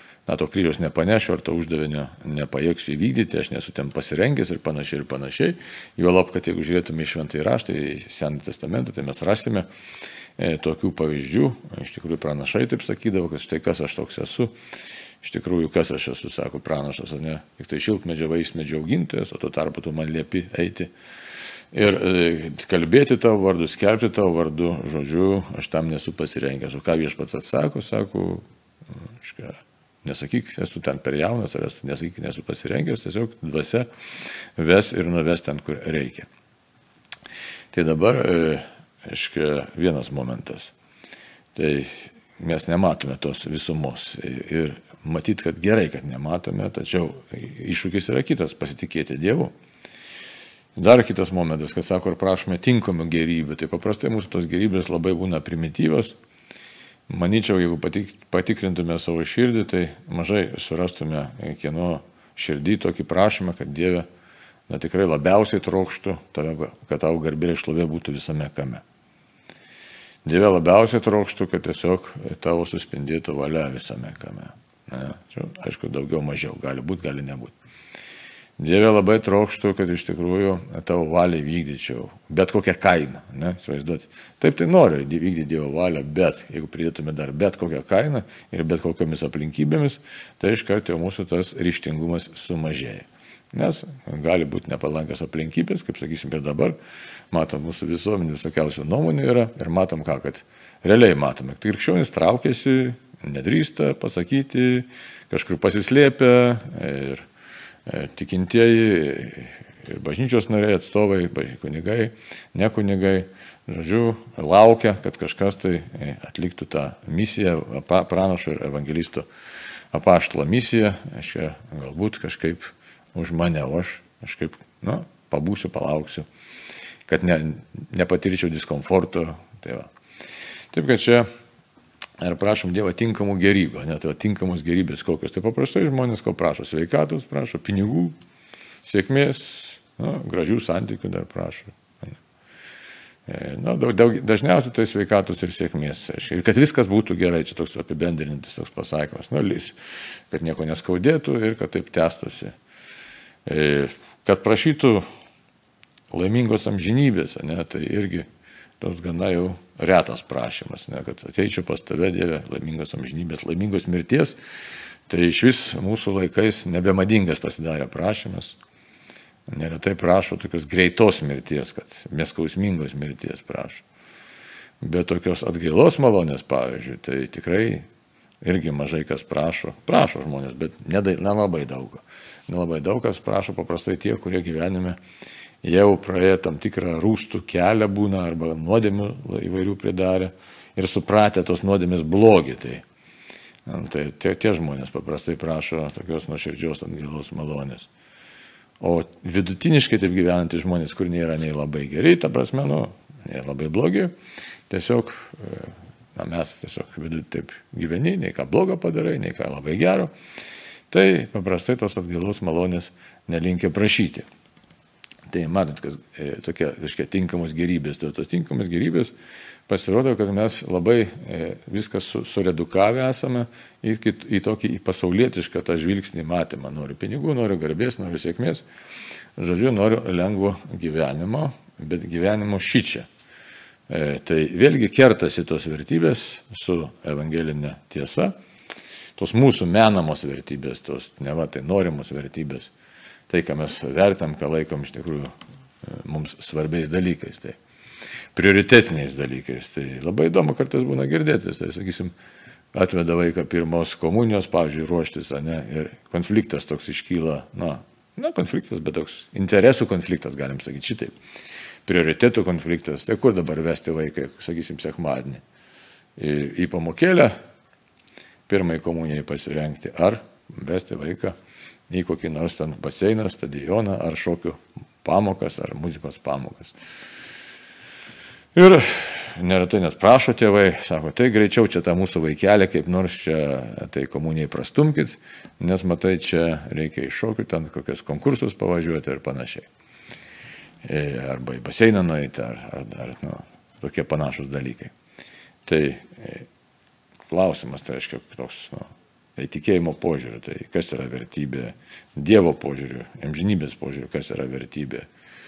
na, to kryžiaus nepanešiu, ar to uždavinio nepajėgsiu įvykdyti, aš nesu ten pasirengęs ir panašiai ir panašiai. Jo lab, kad jeigu žiūrėtume į šventąjį raštą, į Senąjį testamentą, tai mes rasime e, tokių pavyzdžių. Iš tikrųjų, pranašai taip sakydavo, kad štai kas aš toks esu. Iš tikrųjų, kas aš esu, sako pranašas, o ne tik tai šiltmedžio vaismedžio augintojas, o tuo tarpu tu man liepi eiti Ir e, kalbėti tavo vardu, skelbti tavo vardu, žodžiu, aš tam nesu pasirengęs. O ką viešpats atsako, sako, škia, nesakyk, esu ten per jaunas, ar esu, nesakyk, nesu pasirengęs, tiesiog dvasia ves ir nuves ten, kur reikia. Tai dabar, aiškiai, e, vienas momentas. Tai mes nematome tos visumos. Ir matyt, kad gerai, kad nematome, tačiau iššūkis yra kitas - pasitikėti Dievu. Dar kitas momentas, kad sako, ar prašome tinkamų gerybių. Tai paprastai mūsų tos gerybės labai būna primityvios. Maničiau, jeigu patik, patikrintume savo širdį, tai mažai surastume kieno širdį tokį prašymą, kad Dieve, na tikrai labiausiai trokštų, tave, kad tau garbė ir šlovė būtų visame kame. Dieve labiausiai trokštų, kad tiesiog tavo suspindėtų valia visame kame. Ne? Čia, aišku, daugiau mažiau, gali būti, gali nebūti. Dieve labai trokštų, kad iš tikrųjų tavo valią vykdyčiau, bet kokią kainą, ne, įsivaizduoti. Taip tai noriu vykdyti Dievo valią, bet jeigu pridėtume dar bet kokią kainą ir bet kokiamis aplinkybėmis, tai iš karto mūsų tas ryštingumas sumažėja. Nes gali būti nepalankios aplinkybės, kaip sakysim, ir dabar matom mūsų visuomenį visokiausių nuomonių yra ir matom ką, kad realiai matome, kad krikščionys traukiasi, nedrįsta pasakyti, kažkur pasislėpia ir tikintieji ir bažnyčios nariai atstovai, kunigai, ne kunigai, žodžiu, laukia, kad kažkas tai e, atliktų tą misiją, pranašo ir evangelisto apaštalo misiją, aš čia galbūt kažkaip už mane, o aš kažkaip, nu, pabūsiu, palauksiu, kad ne, nepatirčiau diskomforto. Tai va. Taip kad čia Ir prašom Dievą tinkamų gerybių, net tai tinkamos gerybės kokios. Tai paprastai žmonės ko prašo - sveikatos, prašo pinigų, sėkmės, na, gražių santykių dar prašo. E, na, daug, daug, dažniausiai tai sveikatos ir sėkmės. Ir kad viskas būtų gerai, čia toks apibendrintis toks pasakymas, nu, lys, kad nieko neskaudėtų ir kad taip tęstusi. E, kad prašytų laimingos amžinybės, ne, tai irgi toks gana jau retas prašymas, ne, kad ateičiau pas tave, Dieve, laimingos amžinybės, laimingos mirties. Tai iš vis mūsų laikais nebemadingas pasidarė prašymas. Neretai prašo tokios greitos mirties, kad neskausmingos mirties prašo. Bet tokios atgailos malonės, pavyzdžiui, tai tikrai irgi mažai kas prašo. Prašo žmonės, bet nelabai daug. Nelabai daug kas prašo, paprastai tie, kurie gyvenime jau praėję tam tikrą rūstų kelią būna arba nuodėmių įvairių pridarę ir supratę tos nuodėmės blogį. Tai, tai tie, tie žmonės paprastai prašo tokios nuoširdžios atgailos malonės. O vidutiniškai taip gyvenantys žmonės, kur nėra nei labai geri, ta prasme, nu, nei labai blogi, tiesiog na, mes tiesiog vidut taip gyveni, nei ką blogo padarai, nei ką labai gero, tai paprastai tos atgailos malonės nelinkia prašyti. Tai matot, kas e, tokia, reiškia, tinkamos gerybės. Tai tos tinkamos gerybės pasirodo, kad mes labai e, viską su, suredukavę esame į, į tokį į pasaulietišką tą žvilgsnį matymą. Noriu pinigų, noriu garbės, noriu sėkmės. Žodžiu, noriu lengvo gyvenimo, bet gyvenimo šičia. E, tai vėlgi kertasi tos vertybės su evangelinė tiesa, tos mūsų menamos vertybės, tos ne va tai norimos vertybės tai, ką mes vertam, ką laikom iš tikrųjų e, mums svarbiais dalykais. Tai prioritetiniais dalykais. Tai labai įdomu kartais būna girdėtis. Tai, sakysim, atveda vaiką pirmos komunijos, pavyzdžiui, ruoštis, ne, ir konfliktas toks iškyla, na, na, konfliktas, bet toks interesų konfliktas, galim sakyti šitaip. Prioritėtų konfliktas. Tai kur dabar vesti vaiką, sakysim, sekmadienį? Į, į pamokėlę, pirmai komunijai pasirengti, ar vesti vaiką į kokį nors ten baseiną, stadioną ar šokių pamokas ar muzikos pamokas. Ir neretai net prašo tėvai, sako, tai greičiau čia tą mūsų vaikelį kaip nors čia tai komunijai prastumkit, nes matai, čia reikia iš šokių ten kokius konkursus pavažiuoti ir panašiai. E, arba į baseiną nueiti, ar, ar, ar nu, tokie panašus dalykai. Tai e, klausimas, tai reiškia, toks, nu, Tai tikėjimo požiūriu, tai kas yra vertybė, Dievo požiūriu, amžinybės požiūriu, kas yra vertybė.